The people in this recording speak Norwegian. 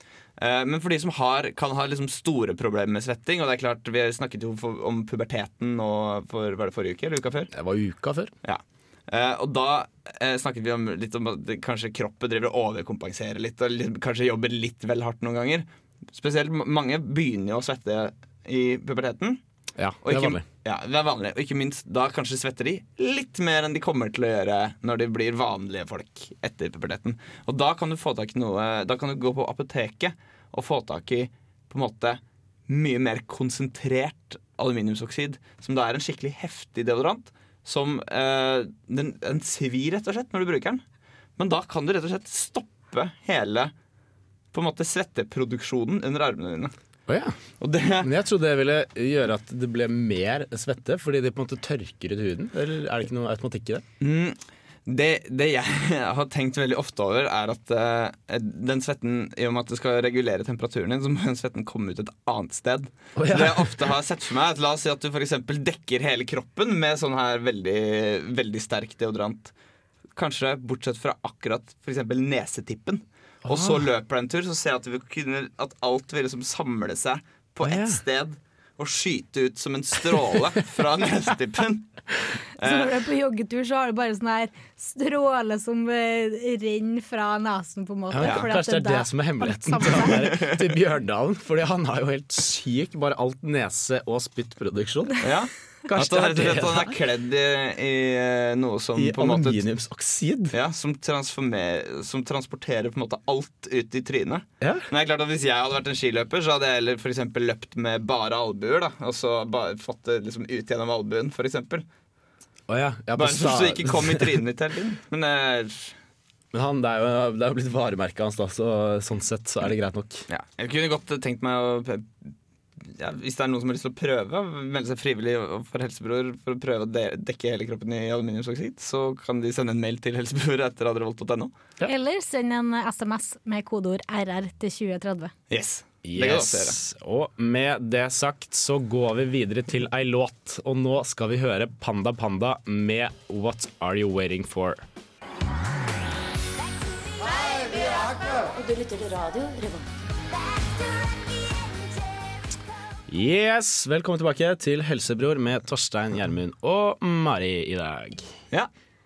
Eh, Men for de som har, kan ha liksom store problemer med svetting Og det er klart, Vi snakket jo for, om puberteten nå for hva er det, forrige uke eller uka før. Det var uka før. Ja. Eh, og da eh, snakket vi om, litt om at det- kanskje kroppen driver og overkompenserer litt, og litt, kanskje jobber litt vel hardt noen ganger. Spesielt ma- mange begynner jo å svette i puberteten. Ja, og det ikke- var med. Ja, det er vanlig. Og ikke minst, da kanskje svetter de litt mer enn de kommer til å gjøre når de blir vanlige folk etter puberteten. Og da kan du få tak i noe Da kan du gå på apoteket og få tak i på en måte mye mer konsentrert aluminiumsoksid, som da er en skikkelig heftig deodorant. Som eh, den, den svir, rett og slett, når du bruker den. Men da kan du rett og slett stoppe hele på en måte svetteproduksjonen under armene dine. Å ja. Og det, Men jeg trodde det ville gjøre at det ble mer svette, fordi det på en måte tørker ut huden. Eller er det ikke noe automatikk i det? det, det jeg har tenkt veldig ofte over, er at eh, den svetten, i og med at det skal regulere temperaturen din, så må den svetten komme ut et annet sted. Å, ja. Så det jeg ofte har sett for meg, er at la oss si at du f.eks. dekker hele kroppen med sånn her veldig, veldig sterk deodorant. Kanskje bortsett fra akkurat f.eks. nesetippen. Og så Ah. løper jeg en tur, så ser jeg at, vi kunne, at alt vil liksom samle seg Å, på ja. ett sted. Og skyte ut som en stråle fra nesetippen. Så når du er på joggetur, så har du bare sånn her stråle som eh, renner fra nesen, på en måte. Ja, fordi at Kanskje det er det der som er hemmeligheten alt til, sammen han der- til Bjørndalen. Fordi han har jo helt syk bare alt nese- og spyttproduksjon. Ja, Kanskje Kanskje at han, det er rett det og slett, han er kledd i, i eh, noe som I på en måte aluminiumsoksid. ja, som, transformer- som transporterer på en måte alt ut i trynet. Ja. Men det er klart at Hvis jeg hadde vært en skiløper, Så hadde jeg heller for eksempel løpt med bare albuer. da Og så bare fått det liksom ut gjennom albuen, for eksempel. Å ja. ja, på Bare så sta- det ikke kom i trynet ditt hele tiden. Men eh, Men han, det, er jo, det er jo blitt varemerket hans, da, så sånn sett så er det greit nok. ja, jeg kunne godt tenkt meg å ja, Hvis det er noen som har lyst til å prøve, melde seg frivillig for Helsebror for å prøve å de dekke hele kroppen i aluminiumsoksid, så kan de sende en mail til helsebror etter adrevolt.no. Ja. Eller send en eh, SMS med kodeord RR til 2030. Yes. Det kan du også gjøre. Yes. Og med det sagt så går vi videre til ei låt, og nå skal vi høre Panda Panda med What Are You Waiting For? Du lytter til radio Revolt. Yes, Velkommen tilbake til Helsebror med Torstein, Gjermund og Mari i dag. Ja,